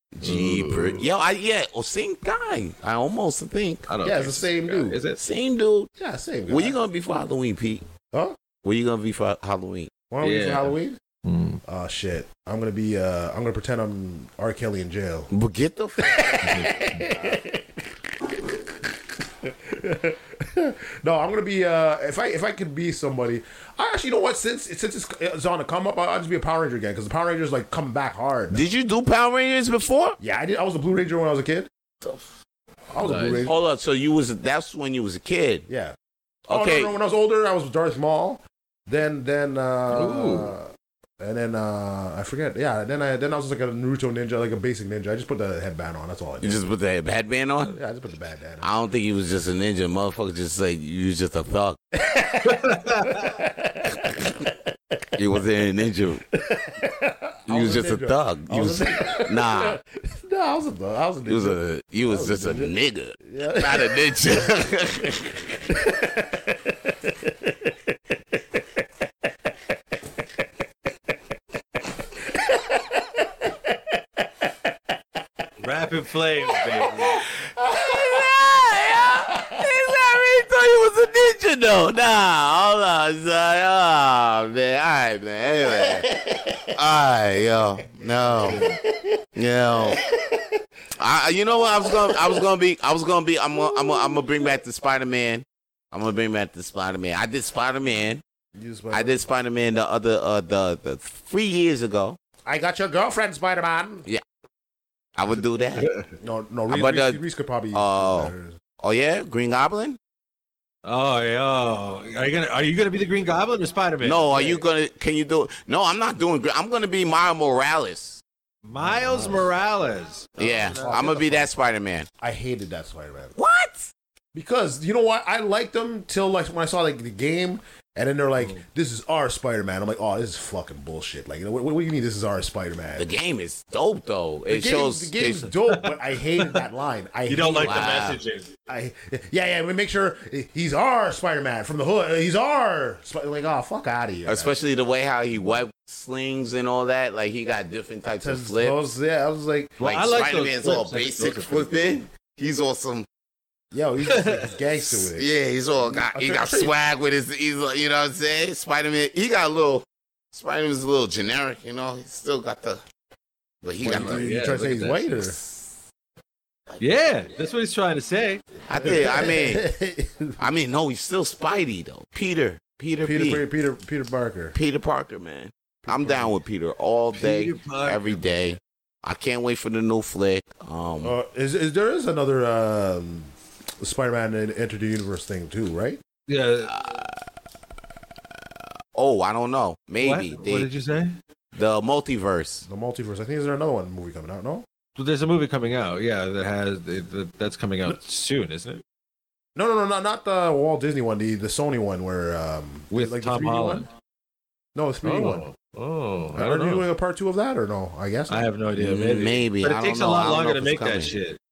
Jeepers. Yo, I yeah, oh, same guy. I almost think. I don't Yeah, think it's the same this guy- dude. Is it? Same dude. Yeah, same. Guy. Where you gonna be for Halloween, Pete? Huh? Where you gonna be for Halloween? Why don't we do Yeah. for Halloween? Hmm. Oh shit! I'm gonna be. uh I'm gonna pretend I'm R. Kelly in jail. But get the No, I'm gonna be. uh If I if I could be somebody, I actually you know what? Since since it's, it's on a come up, I'll I'll just be a Power Ranger again because the Power Rangers like come back hard. Did you do Power Rangers before? Yeah, I did. I was a Blue Ranger when I was a kid. I was a Nice. Blue Ranger. Hold up. So you was that's when you was a kid. Yeah. Oh, Okay. no, no, when I was older, I was Darth Maul. Then, then, uh, and then uh, I forget. Yeah, then I then I was just like a Naruto ninja, like a basic ninja. I just put the headband on. That's all I You did. just put the headband on. Yeah, I just put the bad dad. On. I don't think he was just a ninja, motherfucker. Just like you was just a thug. you wasn't a ninja. You was, was a just a ninja. thug. You was was, a nah. no, I was a, I was a You was ninja. a you was That was just a good. nigga, Yeah. not a ninja. Rapid flames, baby. I thought you was a ninja though. Nah, hold on, son. Oh man, all right, man. Anyway, all right, yo, no, yo. I, you know what? I was gonna, I was gonna be, I was gonna be. I'm, gonna, I'm, gonna, I'm gonna bring back the Spider Man. I'm gonna bring back the Spider Man. I did Spider Man. You just went, I did Spider Man the other, uh, the, the three years ago. I got your girlfriend, Spider Man. I would do that. No, no, Reese, about Reese, the- Reese could probably. Uh, Oh. Oh yeah, Green Goblin. Oh, yo. Are you gonna Are you gonna be the Green Goblin or Spider Man? No, are you gonna? Can you do? No, I'm not doing. Gre- I'm gonna be Miles Morales. Miles Morales. yeah, no. I'm gonna be that Spider Man. I hated that Spider Man. What? Because you know what, I liked them till like when I saw like the game, and then they're like, "This is our Spider Man." I'm like, "Oh, this is fucking bullshit." Like, what, what do you mean this is our Spider The Man? game is dope though. The It shows. the game's it's- dope, but I hated that line. I You don't hate- like Wow. the messaging. I yeah yeah. We make sure he's our Spider Man from the hood. He's our Sp- like oh fuck out of here. man. Especially the way how he web slings and all that. Like he got different types of Cause I flips. was- yeah, I was like, Well, Like I like Spider those Man's flips. all I think basic those are pretty flipping. He's awesome. yo, he's just like gangster with it. Yeah, he's all got. He got swag with his. He's like, you know what I'm saying. Spider Man. He got a little. Spider Man's a little generic. You know. He still got the. But he What, got you, the. you yeah, trying to look say at he's that. white or? Yeah, that's what he's trying to say. I think. I mean. I mean, no, he's still Spidey though. Peter, Peter, Peter, Peter, Peter, Peter Parker. Peter Parker, man. I'm down with Peter all day, Peter Parker. every day. I can't wait for the new flick. Um, Oh. Uh, is, is there is another um, Spider-Man in Enter the Universe thing too, right? Yeah. oh, I don't know. What? Maybe what They, did you say? the multiverse. The multiverse. I think is there another one movie coming out? No, Well, there's a movie coming out. Yeah, that has it- that- that's coming out soon, isn't it? no, no, no, not not the Walt Disney one. The the Sony one where um With like the Tom 3D one? Holland. No, the 3D one. Oh, I Are don't you doing know. a part two of that or no? I guess. I have no idea. Mm, Maybe, Maybe. But I it don't takes a know. I lot don't know longer to if it's make coming. that shit.